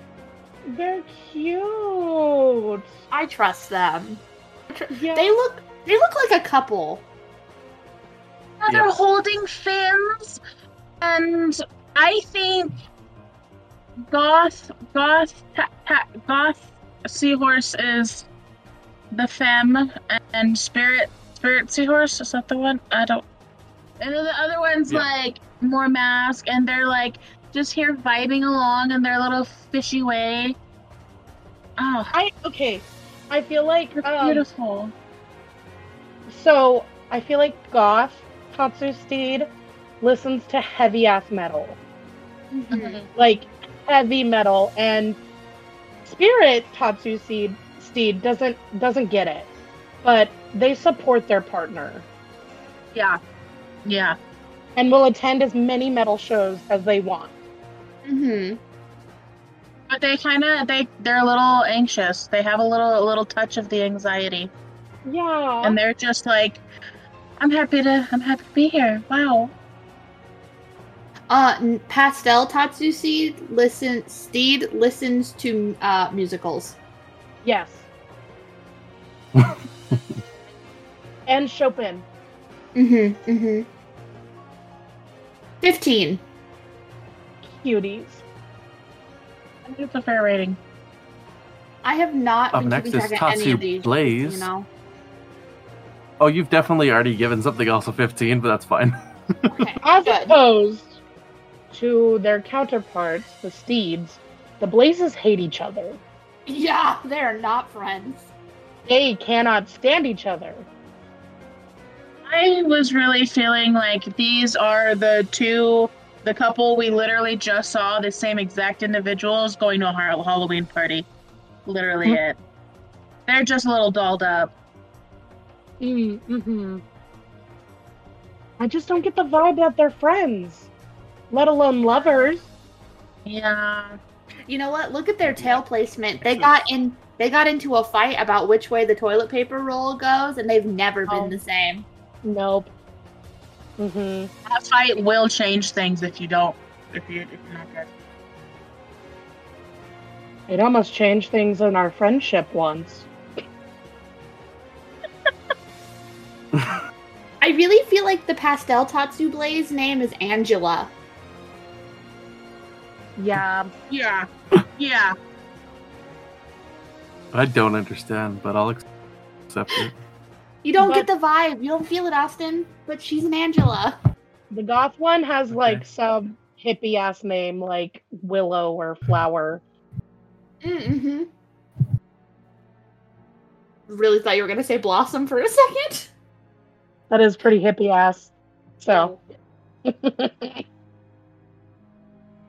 They're cute. I trust them. Yeah. They look they look like a couple. Yeah, they're Yep. holding fins, and I think goth, goth, ta- ta- goth seahorse is the femme, and spirit, spirit seahorse is that the one? I don't. And then the other one's Yeah. like more mask, and they're like just here vibing along in their little fishy way. Oh, I okay. I feel like they're um, beautiful. so. I feel like Goth Tatsu Steed listens to heavy ass metal, Mm-hmm. like heavy metal, and Spirit Tatsu Steed Steed doesn't doesn't get it, but they support their partner Yeah, yeah. and will attend as many metal shows as they want. Mm-hmm. But they kind of they they're a little anxious. They have a little a little touch of the anxiety, Yeah. and they're just like, "I'm happy to I'm happy to be here." Wow. Uh, n- Pastel Tatsu Seed listen Steed listens to uh, musicals. yes. and Chopin. Mm-hmm. Mm-hmm. Fifteen. Cuties. I think it's a fair rating. I have not Up been next keeping is track of any Tatsu of these. just so Blaze. You know. Oh, you've definitely already given something else a 15, but that's fine. Okay. As good. opposed to their counterparts, the steeds, the blazes hate each other. Yeah, they are not friends. They cannot stand each other. I was really feeling like these are the two, the couple we literally just saw, the same exact individuals going to a Har- Halloween party. Literally it. They're just a little dolled up. Mm-hmm. I just don't get the vibe that they're friends, let alone lovers. Yeah. You know what? Look at their tail placement. They got in. They got into a fight about which way the toilet paper roll goes, and they've never Oh. been the same. Nope. Mm-hmm. That fight will change things if you don't. If you if you're not careful. It almost changed things in our friendship once. I really feel like the pastel Tatsu Blaze name is Angela. Yeah. Yeah. Yeah. I don't understand, but I'll accept it. You don't get But- the vibe. You don't feel it, Austin. But she's an Angela. The goth one has Okay. like some hippie ass name like Willow or Flower. Mm-hmm. Really thought you were gonna say Blossom for a second. That is pretty hippie ass. So